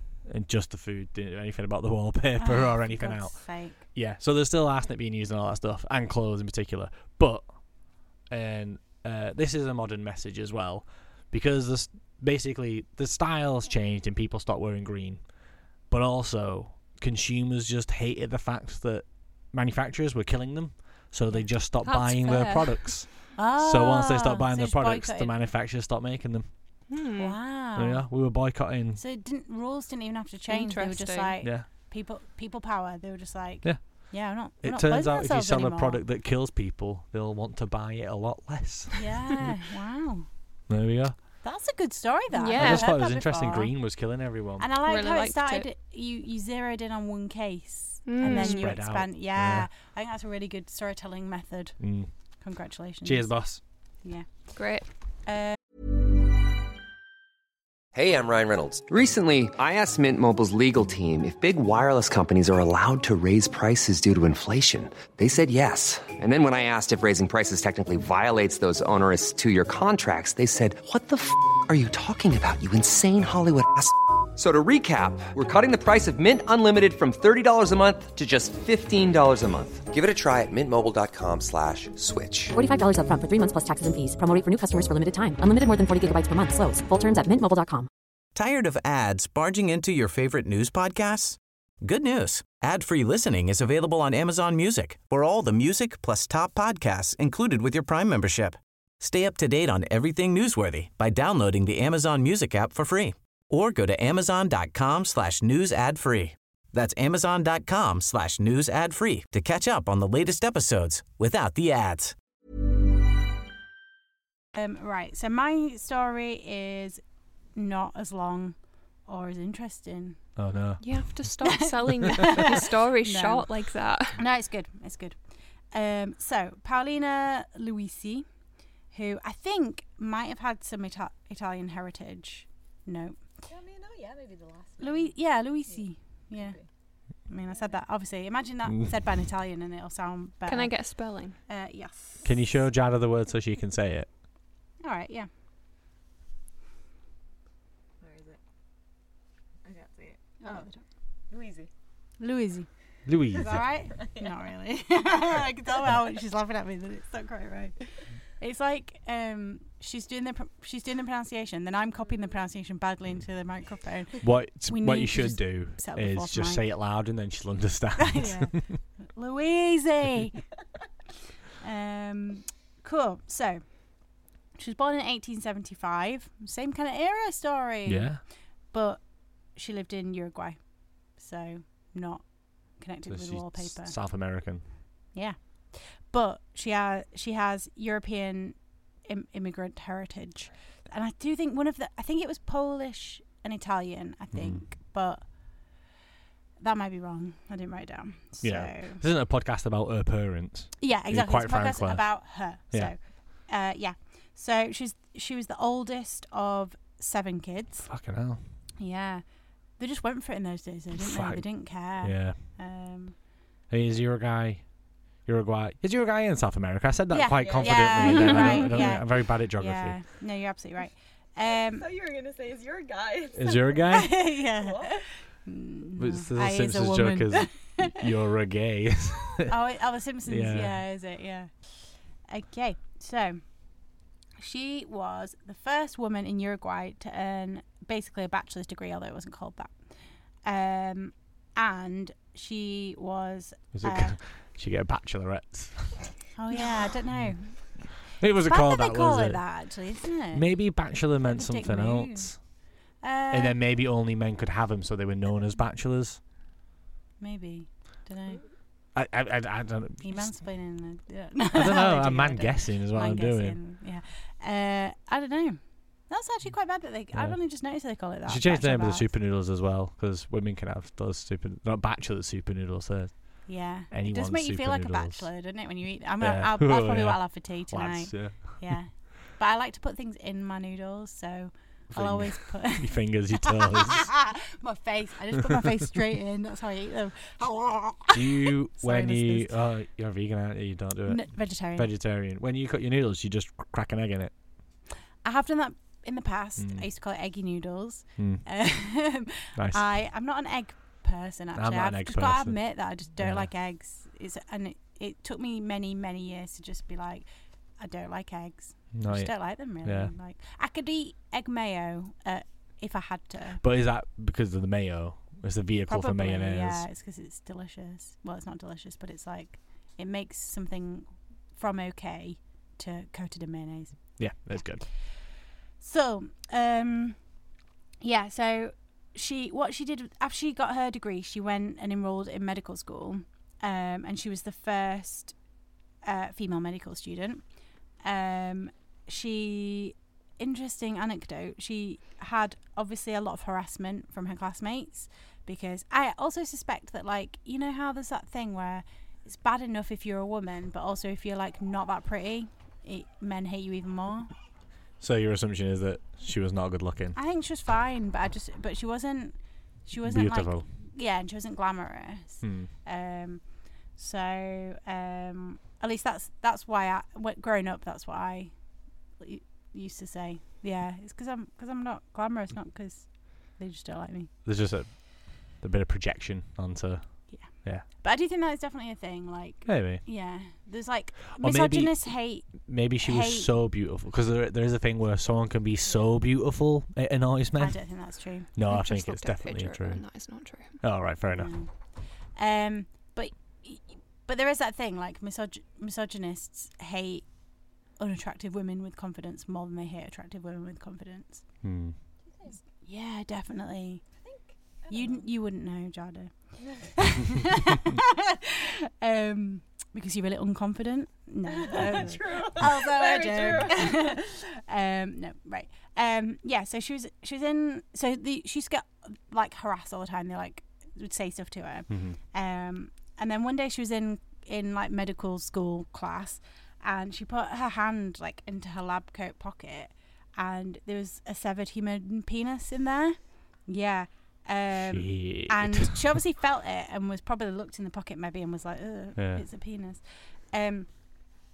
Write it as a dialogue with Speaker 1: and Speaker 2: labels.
Speaker 1: and just the food, didn't do anything about the wallpaper
Speaker 2: Oh,
Speaker 1: or
Speaker 2: for
Speaker 1: anything
Speaker 2: God's
Speaker 1: else.
Speaker 2: sake.
Speaker 1: Yeah, so there's still arsenic being used and all that stuff, and clothes in particular. But, and uh, this is a modern message as well, because this, basically the styles changed and people stopped wearing green, but also consumers just hated the fact that manufacturers were killing them, so they just stopped
Speaker 3: That's
Speaker 1: buying their
Speaker 3: fair.
Speaker 1: products. so once they
Speaker 2: Ah,
Speaker 1: stopped buying
Speaker 2: so
Speaker 1: their
Speaker 2: just
Speaker 1: products, the
Speaker 2: boycotted. Mm.
Speaker 1: manufacturers stopped making them.
Speaker 3: Hmm.
Speaker 2: Wow.
Speaker 1: There we are. We were boycotting.
Speaker 2: So it didn't rules didn't even have to change. They were just
Speaker 3: Interesting.
Speaker 2: like
Speaker 1: Yeah.
Speaker 2: people people power. They were just like
Speaker 1: Yeah.
Speaker 2: yeah. I'm not. we're
Speaker 1: It
Speaker 2: not
Speaker 1: turns
Speaker 2: clothing
Speaker 1: out if you
Speaker 2: ourselves
Speaker 1: sell
Speaker 2: anymore.
Speaker 1: a product that kills people, they'll want to buy it a lot less.
Speaker 2: Yeah. wow.
Speaker 1: There we go.
Speaker 2: That's a good story. That I've
Speaker 3: Yeah.
Speaker 2: never
Speaker 1: I just
Speaker 2: heard
Speaker 1: thought it was
Speaker 2: that
Speaker 1: interesting.
Speaker 2: before.
Speaker 1: Green was killing everyone.
Speaker 2: And I like
Speaker 3: Really
Speaker 2: how it
Speaker 3: liked
Speaker 2: started.
Speaker 3: it.
Speaker 2: You you zeroed in on one case
Speaker 3: Mm.
Speaker 2: and then you
Speaker 1: Spread out.
Speaker 2: expand. Yeah,
Speaker 1: Yeah.
Speaker 2: I think that's a really good storytelling method.
Speaker 1: Mm.
Speaker 2: Congratulations.
Speaker 1: Cheers, boss.
Speaker 2: Yeah.
Speaker 3: Great.
Speaker 2: Uh,
Speaker 4: Hey, I'm Ryan Reynolds. Recently, I asked Mint Mobile's legal team if big wireless companies are allowed to raise prices due to inflation. They said yes. And then when I asked if raising prices technically violates those onerous two year contracts, they said, What the f are you talking about, you insane Hollywood ass? f- So to recap, we're cutting the price of Mint Unlimited from $30 a month to just $15 a month. Give it a try at mintmobile.com slash switch.
Speaker 5: $45 upfront for three months plus taxes and fees. Promo rate for new customers for limited time. Unlimited more than 40 gigabytes per month. Slows. Full terms at mintmobile.com.
Speaker 6: Tired of ads barging into your favorite news podcasts? Good news. Ad-free listening is available on Amazon Music. For all the music plus top podcasts included with your Prime membership. Stay up to date on everything newsworthy by downloading the Amazon Music app for free or go to amazon.com slash news ad free. That's amazon.com slash news ad free to catch up on the latest episodes without the ads.
Speaker 2: um, right. So my story is not as long or as interesting.
Speaker 1: Oh no.
Speaker 3: You have to stop selling your stories
Speaker 2: No.
Speaker 3: short like that.
Speaker 2: No, it's good. It's good. Um, so Paolina Luisi, who I think might have had some Ita- Italian heritage. No,
Speaker 7: Yeah, I mean, oh yeah, maybe the last. name.
Speaker 2: Louis, yeah, Luisi. Yeah. I mean, I said that obviously. Imagine that said by an Italian, and it'll sound better.
Speaker 3: Can I get a spelling?
Speaker 2: Uh, yes.
Speaker 1: Can you show Jada the word so she can say it?
Speaker 2: All right. Yeah.
Speaker 7: Where is it? I can't see it.
Speaker 2: Oh,
Speaker 7: Louise.
Speaker 2: Luisi.
Speaker 1: Louise.
Speaker 2: Is that right? Not really. I can tell how she's laughing at me that it's not quite right. It's like um, she's doing the pr- she's doing the pronunciation, then I'm copying the pronunciation badly into the microphone.
Speaker 1: What
Speaker 2: We
Speaker 1: what
Speaker 2: need
Speaker 1: you
Speaker 2: to
Speaker 1: should
Speaker 2: just
Speaker 1: do
Speaker 2: set up the
Speaker 1: is
Speaker 2: fourth
Speaker 1: just
Speaker 2: mic.
Speaker 1: say it loud and then she'll understand.
Speaker 2: yeah. Louise. um, cool. So she was born in 1875. Same kind of era story.
Speaker 1: yeah.
Speaker 2: But she lived in Uruguay, so not connected
Speaker 1: So
Speaker 2: with
Speaker 1: she's
Speaker 2: wallpaper.
Speaker 1: s- South American.
Speaker 2: yeah, but she has she has European Im- immigrant heritage, and I do think one of the I think it was Polish and Italian.
Speaker 1: Hmm.
Speaker 2: I think, but that might be wrong. I didn't write it down. So.
Speaker 1: Yeah. This isn't a podcast about her parents.
Speaker 2: Yeah,
Speaker 1: You're
Speaker 2: exactly.
Speaker 1: quite
Speaker 2: it's a podcast
Speaker 1: frank, Claire.
Speaker 2: about her.
Speaker 1: Yeah.
Speaker 2: So, uh, yeah. So she's she was the oldest of seven kids.
Speaker 1: Fucking hell.
Speaker 2: Yeah, they just went for it in those days, though, didn't
Speaker 1: Fuck.
Speaker 2: they? They didn't care.
Speaker 1: Yeah.
Speaker 2: Um,
Speaker 1: Hey, is Uruguay Uruguay is Uruguay in South America? I said that
Speaker 2: Yeah.
Speaker 1: quite
Speaker 2: Yeah.
Speaker 1: confidently. and then I don't,
Speaker 2: Right,
Speaker 1: I don't,
Speaker 2: yeah.
Speaker 1: I'm very bad at geography.
Speaker 2: yeah. No, you're absolutely right. Um,
Speaker 7: So you were gonna say, is your guy?
Speaker 1: Is Uruguay?
Speaker 2: yeah.
Speaker 1: But it's
Speaker 2: I
Speaker 1: the
Speaker 2: is a
Speaker 1: Simpsons joke
Speaker 2: woman.
Speaker 1: is y- you're a gay.
Speaker 2: oh, it- oh, The Simpsons.
Speaker 1: Yeah.
Speaker 2: Yeah. is it? Yeah. Okay, so she was the first woman in Uruguay to earn basically a bachelor's degree, although it wasn't called that. Um, and she was.
Speaker 1: Is it
Speaker 2: uh,
Speaker 1: she get a bachelorette?
Speaker 2: oh yeah, I don't know.
Speaker 1: It was a
Speaker 2: Bad
Speaker 1: call
Speaker 2: that
Speaker 1: that
Speaker 2: they call
Speaker 1: was
Speaker 2: it
Speaker 1: it?
Speaker 2: that, actually, isn't it?
Speaker 1: Maybe bachelor meant
Speaker 2: It's a dick
Speaker 1: something
Speaker 2: move.
Speaker 1: else,
Speaker 2: Uh,
Speaker 1: and then maybe only men could have them, so they were known as bachelors.
Speaker 2: maybe. Don't know.
Speaker 1: I, I, I, I don't.
Speaker 2: You mansplaining.
Speaker 1: I don't know. I'm man guessing is what
Speaker 2: Man
Speaker 1: I'm doing.
Speaker 2: guessing, Yeah. Uh, I don't know. That's actually quite bad that they. I
Speaker 1: Yeah.
Speaker 2: only just noticed they call it that.
Speaker 1: Should change the name of the
Speaker 2: bachelor
Speaker 1: super noodles as well, because women can have those super not bachelor super noodles. They're
Speaker 2: bath. Yeah. It
Speaker 1: anyone
Speaker 2: does make you
Speaker 1: super
Speaker 2: feel like
Speaker 1: noodles.
Speaker 2: a bachelor, doesn't it? When you eat, I'm
Speaker 1: Yeah.
Speaker 2: gonna, I'll, that's
Speaker 1: Oh,
Speaker 2: probably
Speaker 1: yeah.
Speaker 2: what I'll have for tea tonight.
Speaker 1: lads. Yeah.
Speaker 2: yeah. But I like to put things in my noodles, so
Speaker 1: Thing-
Speaker 2: I'll always put
Speaker 1: your fingers, your toes.
Speaker 2: my face. I just put my face straight in. That's how I eat them.
Speaker 1: Do you
Speaker 2: Sorry,
Speaker 1: when you
Speaker 2: listeners.
Speaker 1: oh you're vegan aren't you? You don't do it.
Speaker 2: N- vegetarian.
Speaker 1: Vegetarian. When you cut your noodles, you just cr- crack an egg in it.
Speaker 2: I have done that in the past.
Speaker 1: Mm.
Speaker 2: I used to call it eggy noodles.
Speaker 1: Mm,
Speaker 2: Um,
Speaker 1: nice.
Speaker 2: I I'm not an egg person actually.
Speaker 1: not an
Speaker 2: I've
Speaker 1: egg
Speaker 2: just got to
Speaker 1: person.
Speaker 2: admit that I just don't
Speaker 1: Yeah.
Speaker 2: like eggs. It's and it, it took me many many years to just be like, I don't like eggs. I
Speaker 1: No,
Speaker 2: just
Speaker 1: Oh, yeah.
Speaker 2: don't like them really.
Speaker 1: Yeah.
Speaker 2: Like I could eat egg mayo uh, if I had to.
Speaker 1: But is that because of the mayo? It's the vehicle for
Speaker 2: Probably,
Speaker 1: mayonnaise.
Speaker 2: yeah. It's because it's delicious. Well, it's not delicious, but it's like it makes something from okay to coated in mayonnaise.
Speaker 1: Yeah, that's good.
Speaker 2: So, um, yeah, so she what she did after she got her degree, she went and enrolled in medical school, um, and she was the first uh, female medical student. Um, she interesting anecdote. She had obviously a lot of harassment from her classmates because I also suspect that like you know how there's that thing where it's bad enough if you're a woman, but also if you're like not that pretty, it, men hate you even more.
Speaker 1: So your assumption is that she was not good looking.
Speaker 2: I think she was fine, but I just but she wasn't she wasn't like
Speaker 1: Beautiful.
Speaker 2: yeah, and she wasn't glamorous.
Speaker 1: Hmm.
Speaker 2: Um, so um, at least that's that's why I when, growing up that's what I u- used to say. Yeah, it's because I'm because I'm not glamorous, not because they just don't like me.
Speaker 1: There's just a, a bit of projection onto
Speaker 2: But I do think that is definitely a thing. Like
Speaker 1: maybe
Speaker 2: yeah, there's like
Speaker 1: Or maybe-
Speaker 2: misogynist hate.
Speaker 1: maybe she
Speaker 2: Hate.
Speaker 1: was so beautiful because there there is a thing where someone can be so beautiful a- an artist
Speaker 2: I
Speaker 1: man.
Speaker 2: don't think that's true.
Speaker 1: No, I
Speaker 3: I've just
Speaker 1: think it's
Speaker 3: looked at a
Speaker 1: definitely
Speaker 3: picture of her
Speaker 1: true.
Speaker 3: and That is not true.
Speaker 1: All right, fair enough.
Speaker 2: Mm. Um, but but there is that thing like misog- misogynists hate unattractive women with confidence more than they hate attractive women with confidence.
Speaker 1: Hmm.
Speaker 2: Yeah, definitely.
Speaker 7: I think. I
Speaker 2: You
Speaker 7: don't
Speaker 2: n- you wouldn't know, Jada,
Speaker 7: know.
Speaker 2: um, because you're really unconfident. No, um,
Speaker 7: True.
Speaker 2: although I
Speaker 7: Very
Speaker 2: joke. um, no, right. Um, yeah. So she was she was in. So the she used to get like harassed all the time. They like would say stuff to her.
Speaker 1: Mhm.
Speaker 2: Um, and then one day she was in in like medical school class, and she put her hand like into her lab coat pocket, and there was a severed human penis in there. Yeah. Um,
Speaker 1: Shit.
Speaker 2: and she obviously felt it and was probably looked in the pocket maybe and was like, Ugh,
Speaker 1: Yeah.
Speaker 2: it's a penis. Um,